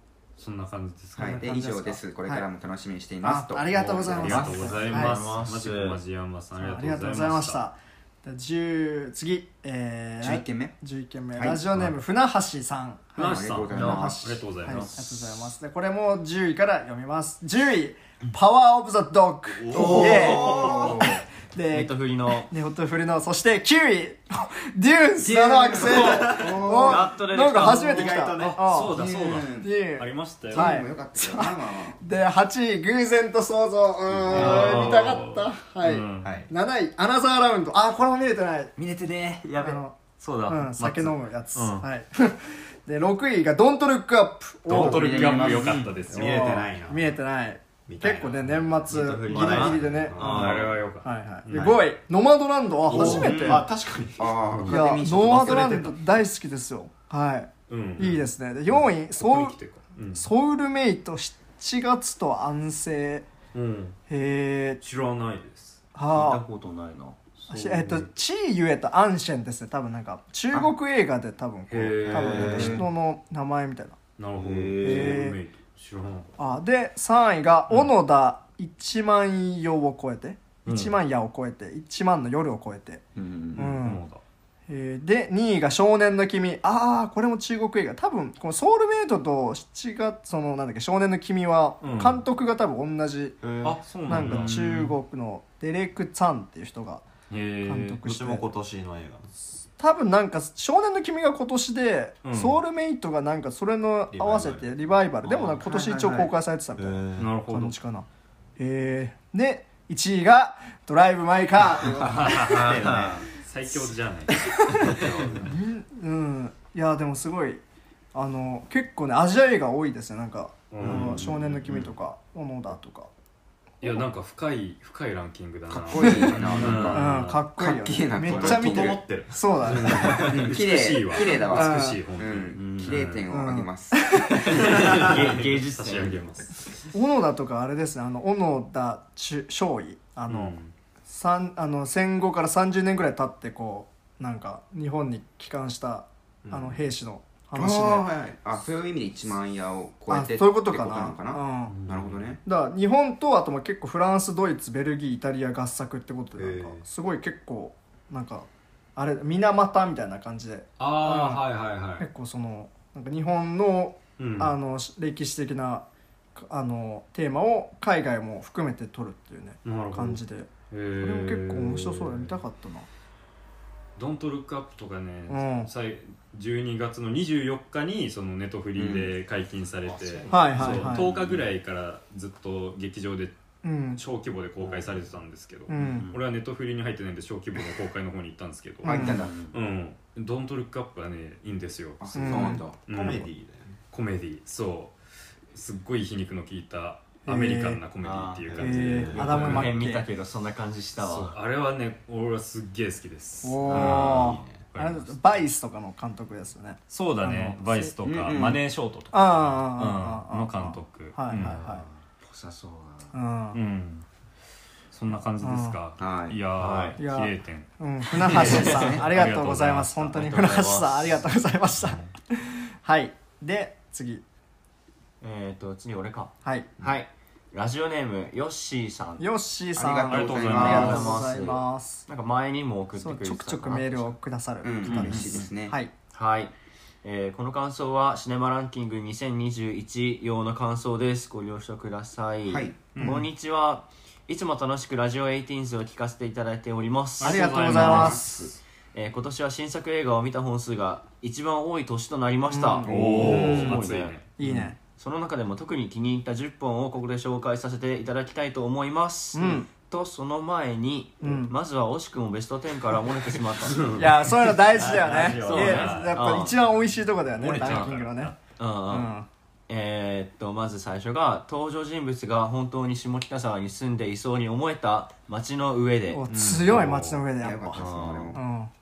そんな感じですかはねい、こんな感で以じですか上ですこれからも楽しみにしていますあとありがとうございあまりすがとうございます、はいマジコマジヤンマさんあありりががとうごとうござざいいままししたたで10次えー11件目11件目はいラジオネーム船橋さん船橋ありさんがとうございますありがとうございはい、ありまがとうす、ございます。で、これも10位から読みます。10位、パワーオブザドッグ。イおーエーイで、ネットフリのネホットフルの、そして9位、 デューン砂の惑星。おやっと出てきたなんか初めて来た。意外とねあそうだそうだ、うんデュあーン。りましたよ、はいでもよかったよまあまあまあで、8位、偶然と想像。うーうんん、見たかった。はい。うんはい7位、アナザーラウンド。あ、これも見れてない。見れてねやべあのそうだうん、酒飲むやつ。うんはい。 で、6位がドントルックアップ。ドントルルガンも良かったですよ見れてないな見えてない。見たいな結構ね、年末、ネットフギリリだなギリでね。あーあれは良かった、はいはい、で5位、ノマドランドは初めて、あ確かにあいあやノマドランドド大好きですよはうんい、いいですねで4位ソウここに来てかうんソウルメイト7月と安静うん、へー知らないです見たはことないなあえっと「地位ゆえとアンシェン」ですね多分なんか中国映画で多分こうへー多分なんか人の名前みたいななるほどへーメイト知らなかっあで3位が小野田1万夜を超えて1万夜を超えて1万の夜を超えてうんた、うんそうだえーで2位が「少年の君」ああこれも中国映画多分このソウルメイトと7月そのなんだっけ少年の君はうん監督が多分同じ、あそうななんんだか中国のデレク・ツァンっていう人が監監督どっしちて、も今年の映多分なんか「少年の君」が今年で、うんソウルメイトがなんかそれの合わせてリバイバルでもなんか今年一応公開されてたみたいな画なるほど感じかな、えーで1位が「ドライブ・マイ・カー」 最強じゃないうんいやでもすごいあの結構ねアジア映画多いですよなんか「うんあの少年の君」とか「小野田」とか、いやなんか深い深いランキングだなかっ こいいななんうかあーん、かっこいいよ、かっけえなね、めっこちれゃ見て整るっってるそうだね 綺美しいわ麗綺麗だわあ美しい本う当にん綺麗点をあげます芸芸術差点し上げます小野田とかあれですねあの小野田中少尉ああの,、三あの戦後から30年ぐらい経ってこうなんか日本に帰還したあの兵士のあ話で、ーはいはいあそういう意味で1万夜を超えあてってそういうことかなのかなうんなるほどねだから日本とあとも結構フランスドイツベルギーイタリア合作ってことでなんかへえすごい結構なんかあれ水俣みたいな感じであーはいはいはい結構そのなんか日本の,、うんあのし歴史的なかあのテーマを海外も含めて撮るっていうねなるほど感じでここれれも結構面白そうで見たかったなドントルックアップとかうね、ん最12月の24日にそのネットフリーで解禁されて、うんはいはいはいそう10日ぐらいからずっと劇場でうん小規模で公開されてたんですけど、うん俺はネットフリに入ってないんで小規模の公開の方に行ったんですけど、うんあ行ったんだうん「ドントルックアップがねいいんですよあそうなんだうんコメディーだよねコメディそうすっごい皮肉の効いたアメリカンなコメディっていう感じで、えーアダム・このマッケ辺見たンけどそんな感じしたそうわあれはね俺はすっげえ好きですおうんおあれだとバイスとかの監督ですよねそうだねあのバイスとか、うんうんマネーショートとかあーあーあーあーうんのあー監督はいはいぽさそうはいうんうん、うんそんな感じですか、はいいやー、はいいやー綺麗点うん、船橋さ ん、ありがとうございます。あり本当にとうござい船橋ますさん、ありがとうございました。はい、で、次、だなえっと次俺かはい、はいラジオネームヨッシーさんヨッシーさん、ありがとうございますありがとうございます。なんか前にも送ってそくう、れてたちょかくなちょくメールをくださるうん方嬉で。しいですすねはい、はい、えーこの感想はシネマランキング2021用の感想ですご了承ください、はいこんにちはいつも楽しくラジオ18を聞かせていただいておりますありがとうございまあす。えー今年は新作映画を見た本数が一番多い年となりました、うおんすーご熱いねいいね。その中でも特に気に入った10本をここで紹介させていただきたいと思います、うんとその前に、んまずは惜しくもベスト10から漏れてしまった、うんうん いや、そういうの 大事だよね。大い事やよやっぱ一番美味しいとこだよ折ね、れちゃうランかキらングのね。ううんん、えーっとまず最初が登場人物が本当に下北沢に住んでいそうに思えた街の上でお強い街の上でやっよかったでぱ。すね俺も